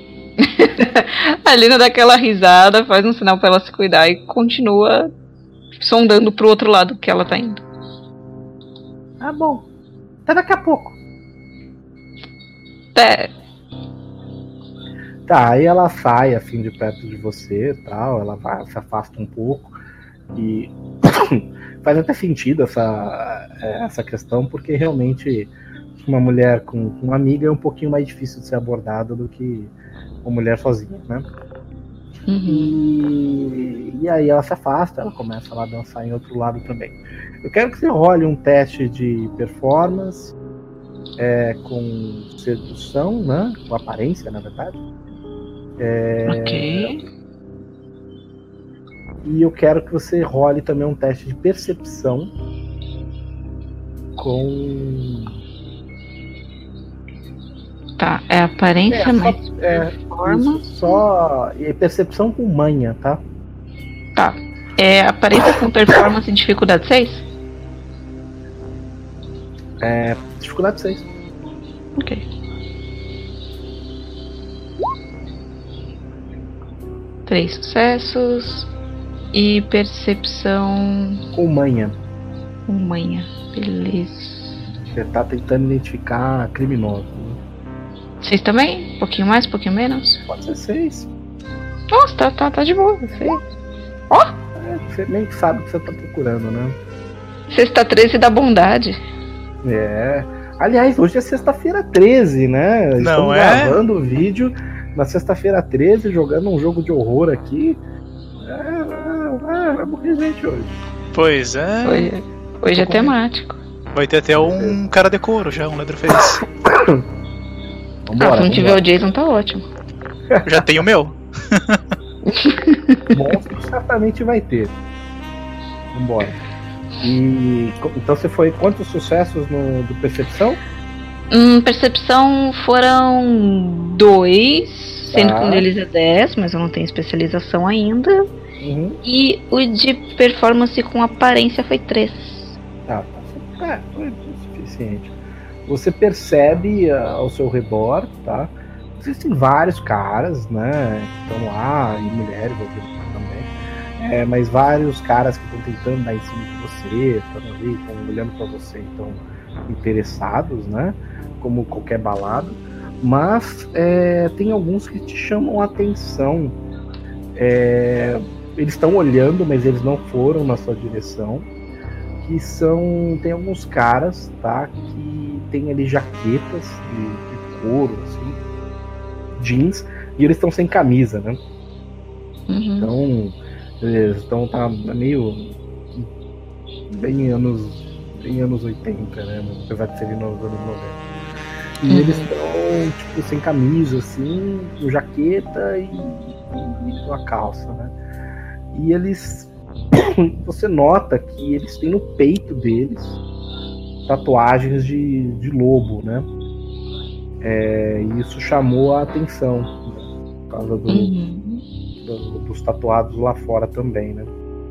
a Lina dá aquela risada, faz um sinal para ela se cuidar e continua sondando pro outro lado que ela tá indo. Ah, bom. Até daqui a pouco. É. Tá, aí ela sai assim de perto de você tal, ela vai, se afasta um pouco e faz até sentido essa, é, essa questão, porque realmente uma mulher com, uma amiga é um pouquinho mais difícil de ser abordada do que uma mulher sozinha, né? Uhum. E, e aí ela se afasta, ela começa lá a dançar em outro lado também. Eu quero que você role um teste de performance é, com sedução, né? Com aparência, na verdade. É, ok. E eu quero que você role também um teste de percepção com Tá, é aparência, é, mas é, forma. Só é percepção com manha, tá? Tá. É aparência com performance e dificuldade 6? É. Dificuldade 6. Ok. Três sucessos. E percepção. Com manha. Com manha. Beleza. Você tá tentando identificar criminosos. Seis também? Um pouquinho mais, um pouquinho menos? Pode ser seis. Nossa, tá, tá, tá de boa, seis. Ó! É, você nem sabe o que você tá procurando, né? Sexta 13 da bondade. É. Aliás, hoje é sexta-feira 13, né? Não Estamos é? gravando o vídeo na sexta-feira 13, jogando um jogo de horror aqui. É, é, é, vai morrer gente hoje. Pois é. Hoje, hoje é temático. Vai ter até um cara de couro já, um Leatherface. Vambora, ah, se não tiver o Jason, tá ótimo. Já tem o meu. Monstro certamente vai ter. Vambora. E então você foi quantos sucessos no do Percepção? Hum, percepção foram dois. Sendo Tá. que um deles é 10, mas eu não tenho especialização ainda. Uhum. E o de performance com aparência foi 3. Tá, tá. É, foi o suficiente. Você percebe ah, ao seu redor, tá? Existem vários caras, né? Estão lá, e mulheres obviamente, também. É, mas vários caras que estão tentando dar em cima de você, estão ali, estão olhando para você, estão interessados, né? Como qualquer balada. Mas é, tem alguns que te chamam a atenção. É, eles estão olhando, mas eles não foram na sua direção. Que são. Tem alguns caras, tá? Que tem ali jaquetas de, de couro, assim, jeans, e eles estão sem camisa, né? Uhum. Então, eles estão tá meio. bem anos. bem anos 80, né? Apesar de serem nos anos 90. E Uhum. eles estão, tipo, sem camisa, assim, com jaqueta e, e com a calça, né? E eles. Você nota que eles têm no peito deles tatuagens de, de lobo, né? É, e isso chamou a atenção, né? por causa do, Uhum. do- dos tatuados lá fora também, né?